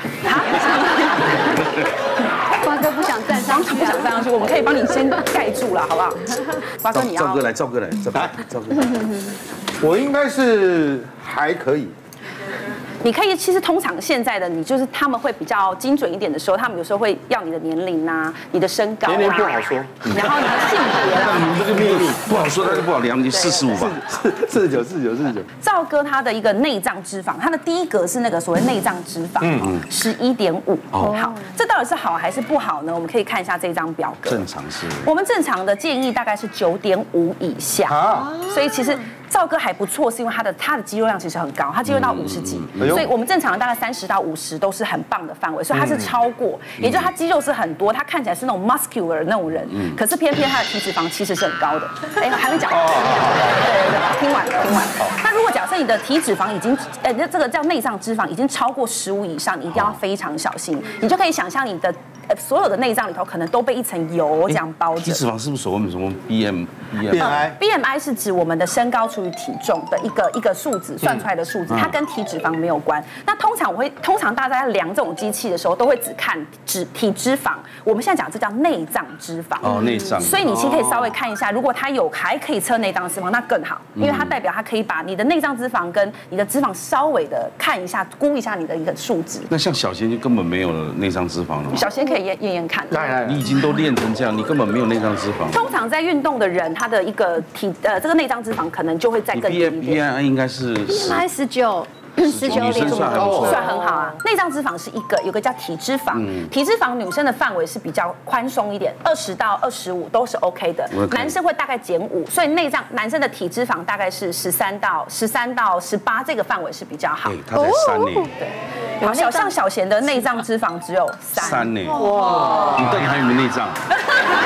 瓜哥不想站上去，不想站上去，我们可以帮你先盖住了，好不好？瓜哥，你要赵哥来，赵哥来，赵哥，赵哥。我应该是还可以。你可以，其实通常现在的你就是他们会比较精准一点的时候，他们有时候会要你的年龄呐、你的身高啊，年龄不好说，然后你的性别那。你这个秘密不好说，那就不好聊，你四十五吧。四十九，四十九，四十九。赵哥他的一个内脏脂肪，他的第一格是那个所谓内脏脂肪，嗯，十一点五。好，这到底是好还是不好呢？我们可以看一下这张表格。正常是。我们正常的建议大概是九点五以下，啊，所以其实。赵哥还不错，是因为他的他的肌肉量其实很高，他肌肉到五十几，所以我们正常大概三十到五十都是很棒的范围，所以他是超过，也就他肌肉是很多，他看起来是那种 muscular 那种人，可是偏偏他的体脂肪其实是很高的。哎，还没讲，对对对，听完听完。那如果假设你的体脂肪已经，呃，那这个叫内脏脂肪已经超过十五以上，你一定要非常小心，你就可以想象你的。所有的内脏里头可能都被一层油这样包着。体脂肪是不是所谓什么 B M B M I B M I 是指我们的身高除以体重的一个一个数字算出来的数字，它跟体脂肪没有关。那通常我会通常大家在量这种机器的时候，都会只看脂体脂肪。我们现在讲这叫内脏脂肪哦，内脏。所以你其实可以稍微看一下，如果它有还可以测内脏脂肪，那更好，因为它代表它可以把你的内脏脂肪跟你的脂肪稍微的看一下，估一下你的一个数值。那像小贤就根本没有内脏脂肪了。小贤可以验验验看。你已经都练成这样，你根本没有内脏脂肪。通常在运动的人，他的一个体呃，这个内脏脂肪可能就会再更低一点。B M I 应该是 B M I 十九，十九点算算很好啊。内脏脂肪是一个，有个叫体脂肪，体脂肪女生的范围是比较宽松一点，二十到二十五都是 O K 的。男生会大概减五，所以内脏男生的体脂肪大概是十三到十三到十八这个范围是比较好。他才三呢。对。小像小贤的内脏脂肪只有三呢，哇！你到底还有没有内脏？